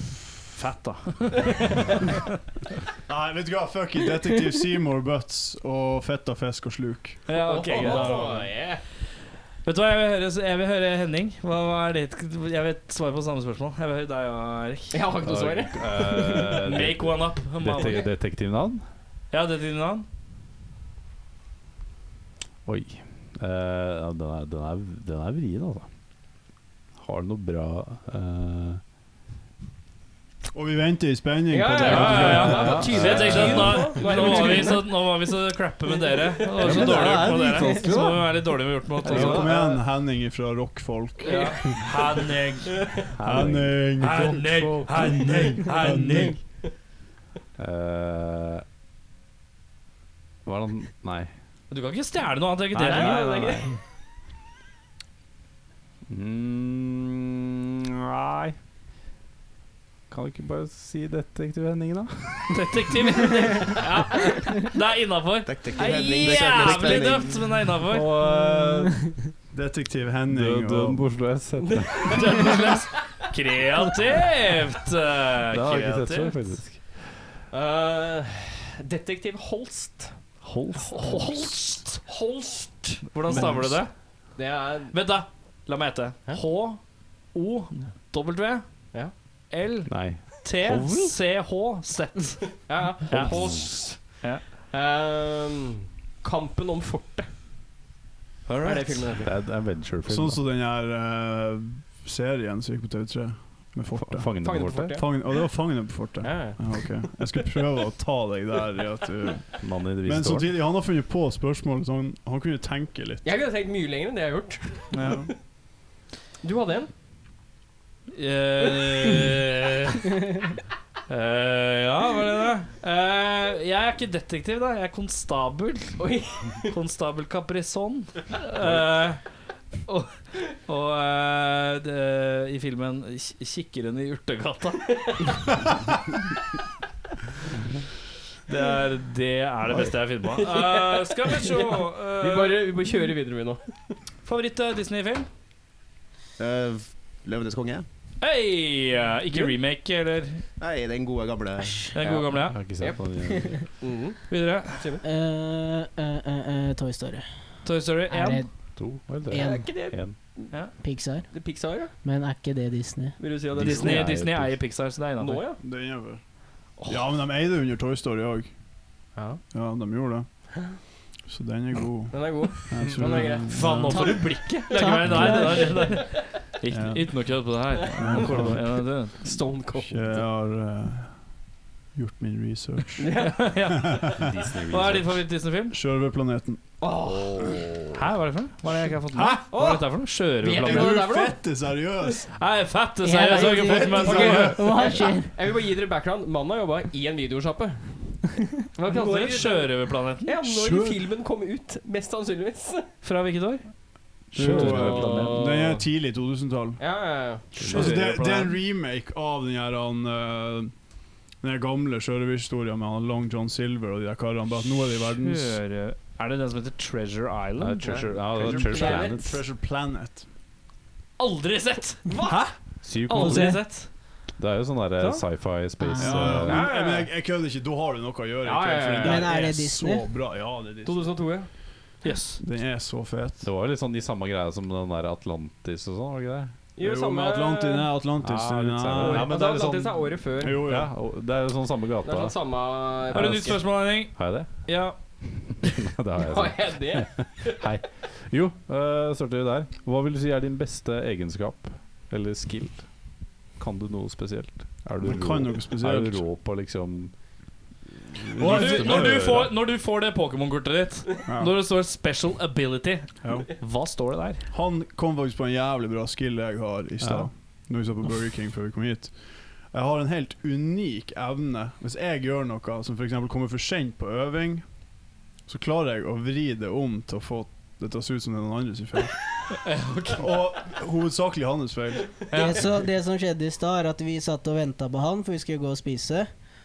Fett, da. Nei, vet du hva, fuck it. Detektiv Seymour Butts og fett av fisk og sluk. Ja, ok, greit. Vet du hva, jeg vil høre, jeg vil høre Henning. Hva, hva er ditt Jeg vet svaret på samme spørsmål. Jeg vil høre deg og Erik. Jeg har ikke noe svar, jeg. Eh, det- Make one up. dete- Detektivnavn? Ja, det er din navn? Oi. Eh, ja, den, er, den, er, den er vrien, altså. Har du noe bra eh, Og vi venter i spenning Ja, på ja, det. ja, ja, ja. Så jeg tenkte at nå, nå, var vi så, nå var vi så crappe med dere. Og så men det dårlig gjort er mot dere. dritvanskelig, Så da. må vi være litt dårlige vi har gjort mot Så oss. Liksom, kom igjen, Henning fra rockfolk. Ja. Henning, Henning! Henning, Henning, Henning. Eh, Hva er det han Nei. Du kan ikke stjele noe annet enn Nei, dere. nei, nei, nei. Mm, nei. Kan du ikke bare si detektiv Henning, da? Detektiv Henning. Ja, det er innafor. Detektiv Det er Henning søker jævlig spenning. døpt, men det er innafor. Og eh, Detektiv Henning Døden og på Oslo S heter det. Kreativt! eh, Det har jeg ikke sett før, Kreativt. faktisk. Eh, detektiv Holst. Holst. Holst. Holst. Hvordan staver du det? Det er Vent, da. La meg hete. Ja. H-O-W-L-T-C-H-Z. Nei. Ja, ja. Ja. Holst. Ja. Ehm, kampen om fortet. Hva er det filmen heter? Det er en venturefilm. Sånn som den her eh, serien som gikk på TV3, med fortet. Fangene Fangene på på fortet. Fangen, og det var Fangene på fortet. Ja, ja. Ja, ok. Jeg skulle prøve å ta deg der. I at du Mannen i det Men vise tårn. samtidig, han har funnet på spørsmålet, så han, han kunne tenke litt. Jeg kunne tenkt mye lenger enn det jeg har gjort. Ja. Du hadde en. Eh, eh, ja, hva er det da? Eh, jeg er ikke detektiv, da. Jeg er konstabel. Oi. Konstabel Caprison. Eh, og og eh, det, i filmen Ki- 'Kikkeren i urtegata'. Det er, det er det beste jeg har funnet på. Eh, skal vi se Vi eh, bare, vi bare kjører videre vi nå. Favoritt-Disney-film? Eh, Løvenes konge? Hei! eh, Ikke remake, eller Nei, den gode gamle. den gode gamle? Jeg har ikke sett den. Mhm. Videre. Eh, eh, eh, eh, Toy Story. Toy Story Er 1. det To, var det En. det? Er ikke det En. Pixar? det er Pixar, ja? Men er ikke det Disney? Vil du si at det er Disney, Disney er Disney jo eier Pixar, så det er nå, innafor. ja? Det er innenfor. Ja, men de eide under Toy Story òg. Ja. Ja, de gjorde det. Så den er god. Den er god. Jeg tror- Den er grei. Faen, nå får du blikket! Legger meg der, det der, det der. Ikke, Ja. ikke noe kødd på det her. Nå får du- ja, det- Stone Ikke Jeg har eh, gjort min research. Hva er din favoritt-Disney-film? Sjørøverplaneten. Hæ, hva er det for noe? Hva er det jeg ikke har fått med? Hva er dette for noe? Vet Er Hva Sjørøverplanet? er du det der for noe? fette seriøs? Nei, fett, det sier jeg, så har jeg ikke fått med Ok. meg. Hva skjer? Jeg vil bare gi dere background. Mannen har jobba i en videosjappe. Hva kalte Når dere det? Sjørøverplaneten? Ja, når Sjø- filmen kom ut, mest sannsynligvis. Fra hvilket år? Sjørøverplaneten. Den er tidlig 2000-tall. Ja, ja, ja. Altså, det, det er en remake av den her han eh, den her gamle sjørøverhistorien med han Long John Silver og de der karene. Bare at nå er de verdens Sjøre... Er det den som heter Treasure Ja, Island? Treasure, ja, det Treasure var Treasure Planet. Planet. Treasure Planet. Aldri sett! Syv Aldri sett. Det er jo sånn derre sci-fi space Ja, eh, Men jeg, jeg kødder ikke, da har du noe å gjøre. i Ja, ja, kveld, ja. for den Men der er det Disney? Så bra. Ja, det er Disney. 2002, ja. Yes. Den er så fet. Det var jo litt sånn de samme greia som den der Atlantis og sånn, var det ikke det? Jo, med Atlantis, nei, Atlantis Ja, litt nei. senere. Året- Ja, men altså, det er litt Atlantis sånn- er året før. Jo, ja. Ja, og det er jo sånn samme Det er gata. sånn samme Har du nytt spørsmål, Henning? Har jeg det? Ja. Det har jeg. Hva sånn. er det? Hei. Jo, uh, starter vi der. Hva vil du si er din beste egenskap eller skill? Kan du noe spesielt? Er du, Man kan noe er du spesielt. rå på liksom Når du, når du, får, når du får det Pokémon-kortet ditt, Ja. når det står 'special ability', Ja. hva står det der? Han kom faktisk på en jævlig bra skill jeg har i stad, når vi så på Burger King før vi kom hit. Jeg har en helt unik evne. Hvis jeg gjør noe som f.eks. kommer for sent på øving, så klarer jeg å vri det om til å få det til å se ut som det er noen andres feil. Og hovedsakelig hans feil. Det, så, det som skjedde i stad, er at vi satt og venta på han, for vi skulle gå og spise.